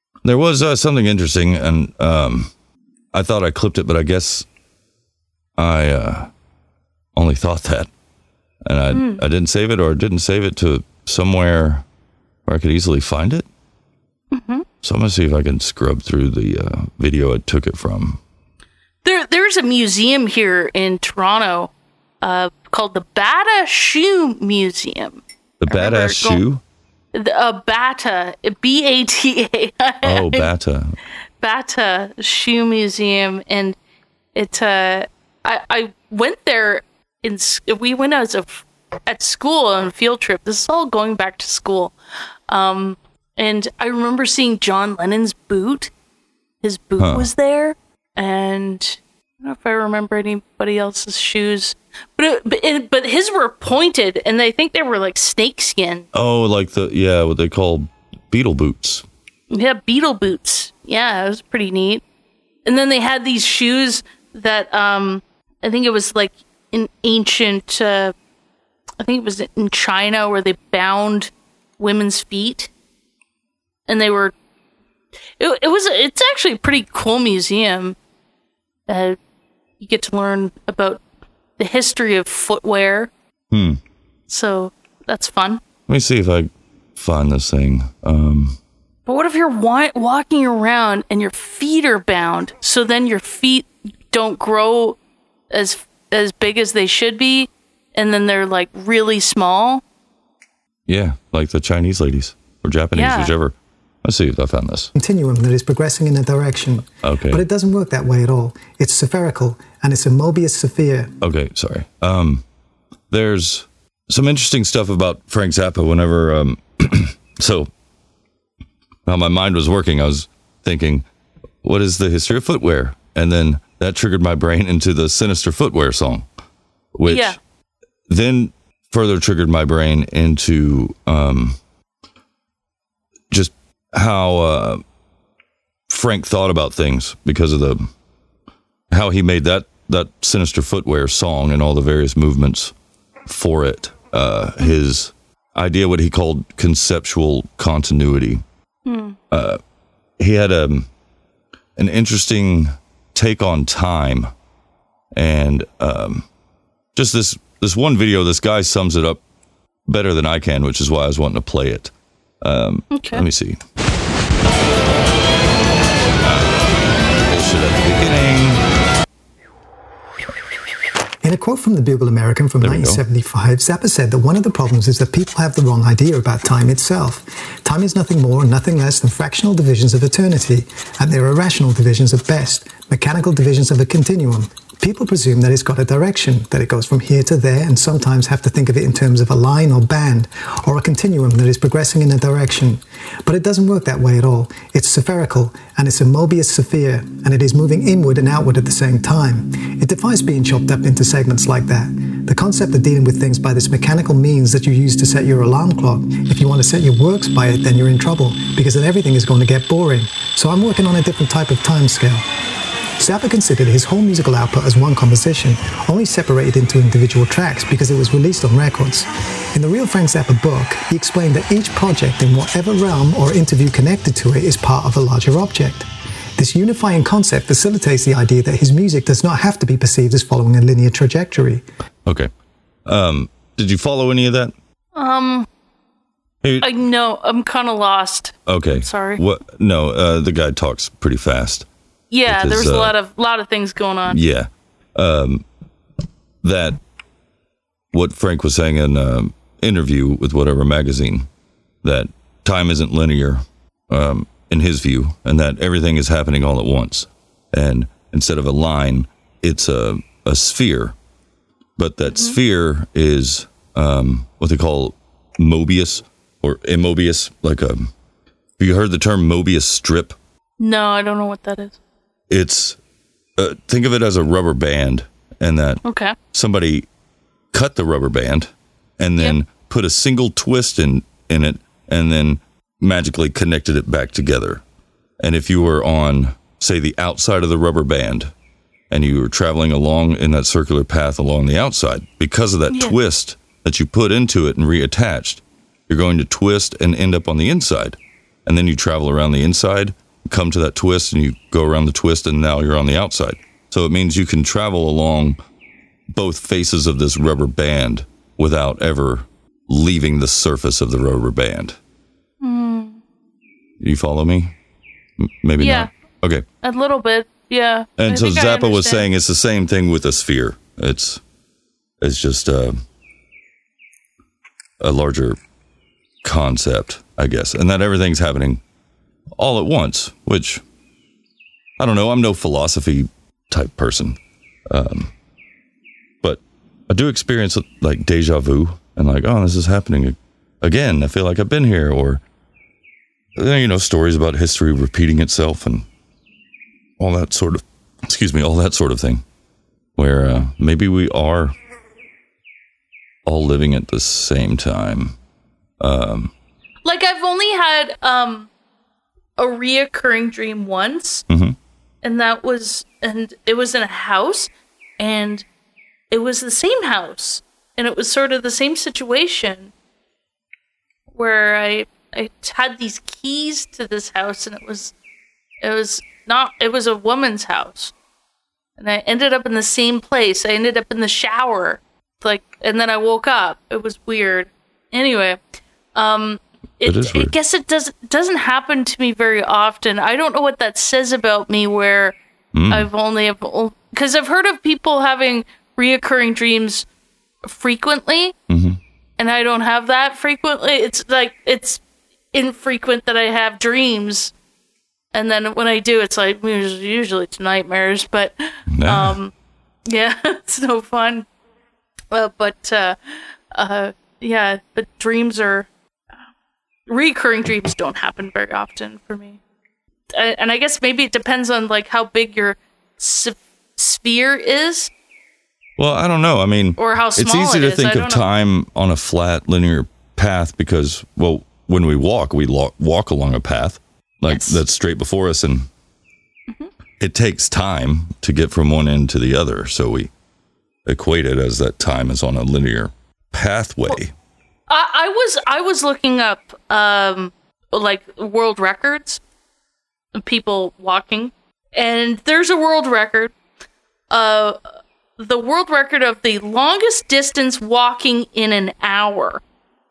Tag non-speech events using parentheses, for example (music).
There was uh, something interesting, and um, I thought I clipped it, but I guess I uh, only thought that, and I Hmm. I didn't save it or didn't save it to somewhere where I could easily find it. So I'm gonna see if I can scrub through the uh, video I took it from. There, there's a museum here in Toronto uh, called the Bata Shoe Museum. The badass shoe. The, uh, Bata, B A T A. Oh, Bata. Bata Shoe Museum, and it. Uh, I I went there in s- we went as a f- at school on a field trip. This is all going back to school, um, and I remember seeing John Lennon's boot. His boot Huh. was there, and I don't know if I remember anybody else's shoes, but it, but, it, but his were pointed, and I think they were like snakeskin. Oh, like the yeah, what they call beetle boots. Yeah, beetle boots. Yeah, it was pretty neat. And then they had these shoes that um I think it was like an ancient uh I think it was in China where they bound women's feet. And they were it, it was it's actually a pretty cool museum. Uh you get to learn about the history of footwear. Hmm. So that's fun. Let me see if I find this thing. Um, But what if you're wa- walking around and your feet are bound? So then your feet don't grow as as big as they should be, and then they're like really small. yeah, like the Chinese ladies or Japanese, Yeah. whichever. Let's see if I found this. continuum that is progressing in a direction. Okay. But it doesn't work that way at all. It's spherical and it's a Mobius sphere. Okay, sorry. Um, there's some interesting stuff about Frank Zappa. Whenever, um, (clears throat) so how my mind was working, I was thinking, what is the history of footwear? And then that triggered my brain (laughs) into the Sinister Footwear song, which yeah, then further triggered my brain into um, just how uh, Frank thought about things because of the how he made that that sinister footwear song and all the various movements for it. Uh, his idea, what he called conceptual continuity. Hmm. Uh, he had a an interesting take on time and um, just this this one video this guy sums it up better than i can which is why i was wanting to play it um, Okay. let me see Uh, bullshit at the beginning In a quote from the Bugle American from 1975, Zappa said that one of the problems is that people have the wrong idea about time itself. Time is nothing more and nothing less than fractional divisions of eternity, and they're irrational divisions at best, mechanical divisions of a continuum. People presume that it's got a direction, that it goes from here to there, and sometimes have to think of it in terms of a line or band, or a continuum that is progressing in a direction. But it doesn't work that way at all. It's spherical, and it's a Mobius sphere, and it is moving inward and outward at the same time. It defies being chopped up into segments like that. The concept of dealing with things by this mechanical means that you use to set your alarm clock, if you want to set your works by it, then you're in trouble, because then everything is going to get boring. So I'm working on a different type of time scale. Zappa considered his whole musical output as one composition, only separated into individual tracks because it was released on records. In the Real Frank Zappa book, he explained that each project in whatever realm or interview connected to it is part of a larger object. This unifying concept facilitates the idea that his music does not have to be perceived as following a linear trajectory. okay um, did you follow any of that um, Hey, I know I'm kind of lost. okay sorry. what no uh, the guy talks pretty fast Yeah, Because, there was a uh, lot of lot of things going on. Yeah. Um, that, what Frank was saying in an interview with whatever magazine, that time isn't linear. Um, in his view, and that everything is happening all at once. And instead of a line, it's a, a sphere. But that sphere is um, what they call Mobius or immobius. Like a, have you heard the term Mobius strip? No, I don't know what that is. It's, uh, think of it as a rubber band, and that Okay. somebody cut the rubber band and then put a single twist in in it and then magically connected it back together. And if you were on say the outside of the rubber band and you were traveling along in that circular path along the outside because of that Yeah. twist that you put into it and reattached, you're going to twist and end up on the inside. And then you travel around the inside, come to that twist and you go around the twist and now you're on the outside. So it means you can travel along both faces of this rubber band without ever leaving the surface of the rubber band. Mm, You follow me? M- Maybe Yeah. not. Okay. a little bit. Yeah. I And so think I Zappa was understand. saying it's the same thing with a sphere. It's it's just a a larger concept, I guess, and that everything's happening all at once. Which I don't know. I'm no philosophy type person, um, but I do experience like deja vu and like, oh, this is happening again. I feel like I've been here, or you know, stories about history repeating itself and all that sort of excuse me all that sort of thing where uh, maybe we are all living at the same time um Like I've only had um a reoccurring dream once, mhm. and that was and it was in a house, and it was the same house, and it was sort of the same situation where I I had these keys to this house, and it was it was not it was a woman's house, and I ended up in the same place. I ended up in the shower, like, and then I woke up. It was weird. Anyway, um, It it, is I weird. guess it does doesn't happen to me very often. I don't know what that says about me. Where Mm. I've only because I've heard of people having reoccurring dreams frequently, and I don't have that frequently. It's like it's infrequent that I have dreams, and then when I do, it's like us- usually it's nightmares. But Nah. um, yeah, (laughs) it's no fun. Uh, but uh, uh, yeah, but dreams are recurring dreams don't happen very often for me, I, and I guess maybe it depends on like how big your s- sphere is. well i don't know i mean Or how it's small easy it to is, I think of don't know. time on a flat linear path because well when we walk we lo- walk along a path like that's straight before us and Mm-hmm. it takes time to get from one end to the other so we equate it as that time is on a linear pathway I, I was I was looking up um like world records, of people walking, and there's a world record. Uh, the world record of the longest distance walking in an hour.